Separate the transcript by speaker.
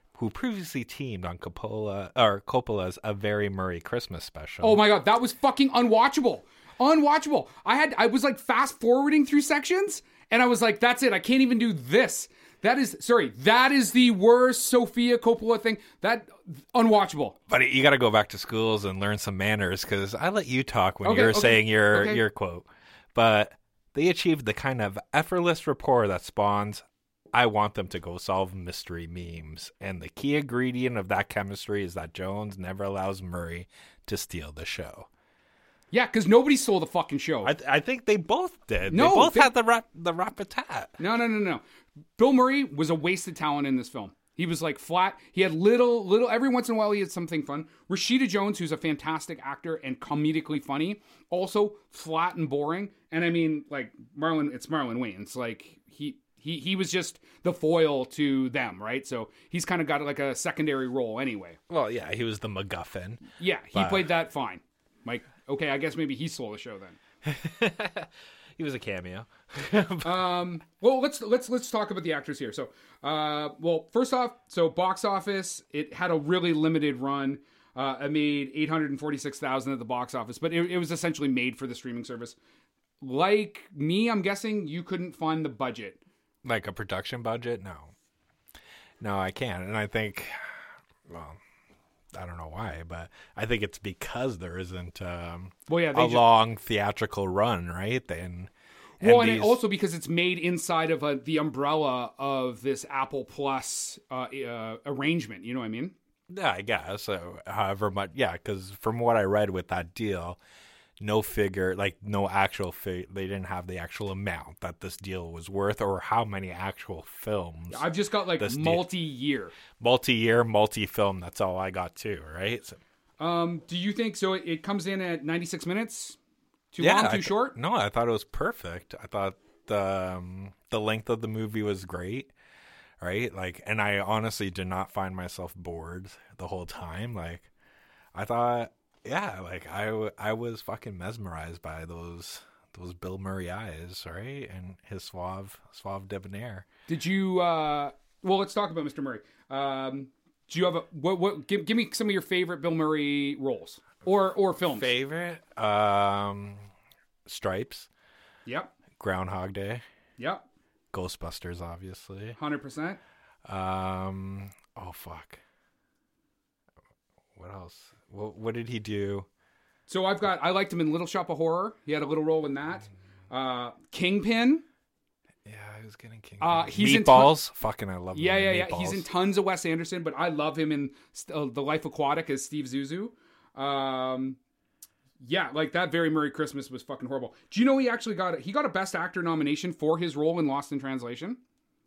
Speaker 1: who previously teamed on Coppola or Coppola's A Very Murray Christmas special.
Speaker 2: Oh my god, that was fucking unwatchable. Unwatchable. I had I was like fast forwarding through sections and I was like that's it. I can't even do this. That is sorry, that is the worst Sofia Coppola thing. That unwatchable.
Speaker 1: But you got to go back to schools and learn some manners cuz I let you talk when okay, you're okay, saying your okay. your quote. But they achieved the kind of effortless rapport that spawns I want them to go solve mystery memes. And the key ingredient of that chemistry is that Jones never allows Murray to steal the show.
Speaker 2: Yeah, because nobody stole the fucking show.
Speaker 1: I, th- I, think they both did. No, they both they... had the rap the rap-a-tat.
Speaker 2: No, no, no, no. Bill Murray was a wasted talent in this film. He was like flat. He had little, little. Every once in a while, he had something fun. Rashida Jones, who's a fantastic actor and comedically funny, also flat and boring. And I mean, like Marlon, it's Marlon Wayans. Like he he he was just the foil to them, right? So he's kind of got like a secondary role anyway.
Speaker 1: Well, yeah, he was the MacGuffin.
Speaker 2: Yeah, he but... played that fine. Like, okay, I guess maybe he stole the show then.
Speaker 1: he was a cameo.
Speaker 2: um, well, let's let's let's talk about the actors here. So, uh, well, first off, so box office, it had a really limited run. Uh, it made eight hundred and forty six thousand at the box office, but it, it was essentially made for the streaming service. Like me, I'm guessing you couldn't find the budget
Speaker 1: like a production budget? No. No, I can't. And I think, well, I don't know why, but I think it's because there isn't um, well, yeah, a just, long theatrical run, right? And,
Speaker 2: and well, and these... also because it's made inside of a, the umbrella of this Apple Plus uh, uh, arrangement. You know what I mean?
Speaker 1: Yeah, I guess. So, however much, yeah, because from what I read with that deal, no figure, like no actual fig. They didn't have the actual amount that this deal was worth, or how many actual films.
Speaker 2: I've just got like multi-year.
Speaker 1: Multi-year, multi-film. That's all I got too. Right? So,
Speaker 2: Um, do you think so? It, it comes in at 96 minutes. Too long, too
Speaker 1: th-
Speaker 2: short.
Speaker 1: No, I thought it was perfect. I thought the um, the length of the movie was great. Right? Like, and I honestly did not find myself bored the whole time. Like, I thought, yeah, like I, I was fucking mesmerized by those those Bill Murray eyes, right, and his suave suave debonair.
Speaker 2: Did you? Uh, well, let's talk about Mr. Murray. Um, do you have a what? What? Give, give me some of your favorite Bill Murray roles or or films.
Speaker 1: Favorite, um, Stripes,
Speaker 2: Yep.
Speaker 1: Groundhog Day,
Speaker 2: Yep.
Speaker 1: Ghostbusters, obviously.
Speaker 2: Hundred percent.
Speaker 1: Um. Oh fuck. What else? What What did he do?
Speaker 2: So I've got. I liked him in Little Shop of Horror. He had a little role in that. Uh, Kingpin.
Speaker 1: Yeah, I was getting King.
Speaker 2: Uh, he's in ton-
Speaker 1: Meatballs. Fucking, I love.
Speaker 2: Yeah, yeah, yeah. He's in tons of Wes Anderson, but I love him in uh, The Life Aquatic as Steve Zissou. Um, yeah, like that. Very Murray Christmas was fucking horrible. Do you know he actually got a, he got a Best Actor nomination for his role in Lost in Translation?